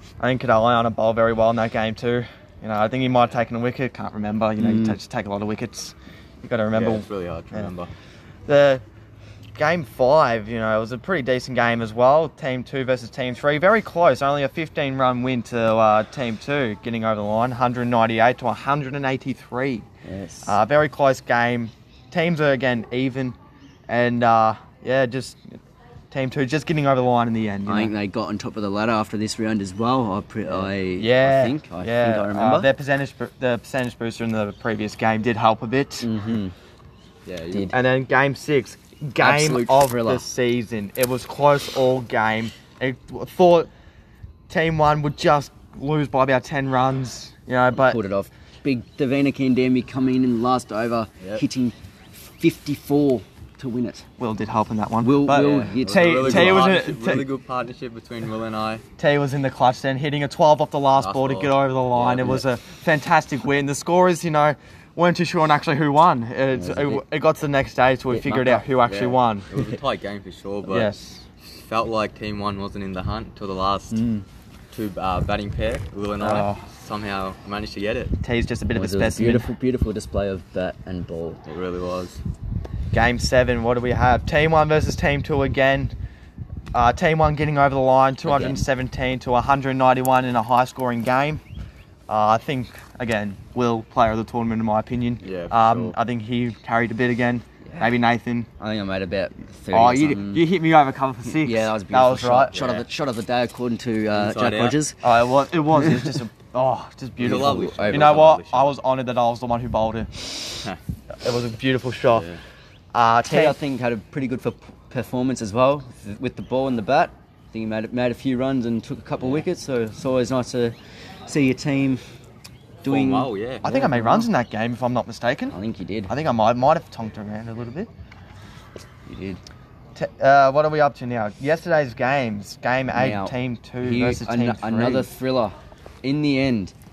I think Kadaliana bowled very well in that game too. You know, I think he might have taken a wicket. Can't remember. You know, Mm. you ta- just take a lot of wickets. You got to remember. Yeah, it's really hard to Yeah. remember. the game five. You know, it was a pretty decent game as well. Team two versus team three, very close. Only a 15-run win to uh, team two, getting over the line, 198 to 183. Yes. Uh, very close game. Teams are again even, and uh, yeah, just team two just getting over the line in the end. you I know. think they got on top of the ladder after this round as well. I, pre- I, Yeah, I think. I yeah. think I Uh, remember. their percentage, bo- the percentage booster in the previous game did help a bit. Mm. Yeah, you- Did. And then game six, game Absolute of thriller. the season. It was close all game. I thought team one would just lose by about ten runs, you know, but pulled it off. Big Davina Kandemi coming in last over, Yep. hitting 54 to win it. Will did help in that one. Will- but Will yeah, it hit- was a Tay- really, Tay good was a- partnership- Tay- really good partnership between Will and I. Tay was in the clutch then, hitting a 12 off the last, Last ball, to ball. get over the line. Yeah, it was a fantastic win. The scorers, you know, weren't too sure on actually who won. It, was a it, bit- it got to the next day, so we bit figured out mucked who actually Yeah, won. It was a tight game for sure, but yes. felt like Team One wasn't in the hunt till the last Mm. two uh, batting pair. Will and I Oh. somehow managed to get it. Tay's just a bit It of a was a specimen. beautiful, beautiful display of bat and ball. It really was. Game seven, what do we have? Team one versus team two again. Uh, team one getting over the line, 217 to 191 in a high scoring game. Uh, I think, again, Will, player of the tournament, in my opinion. Yeah, for Um, sure. I think he carried a bit again. Maybe Nathan. I think I made about 30. Oh, or you, something. you hit me over cover for six. yeah, that was a beautiful. shot. right. Shot, of Yeah. the, shot of the day, according to uh, Inside Jack out. Rogers. Oh, it was. It was. It was just a. Oh, just beautiful. lovely shot. You It know was a lovely what? shot. I was honoured that I was the one who bowled it. It was a beautiful shot. Yeah. Uh, T, I team, think, had a pretty good f- performance as well th- with the ball and the bat. I think he made, made a few runs and took a couple wickets, so it's always nice to see your team doing. Doing well, yeah. I think I made runs in that game, if I'm not mistaken. I think you did. I think I might might have tonked around a little bit. you did. T- uh, what are we up to now? Yesterday's games, game eight, Now, team two Here, versus an- team three. Another thriller. In the end,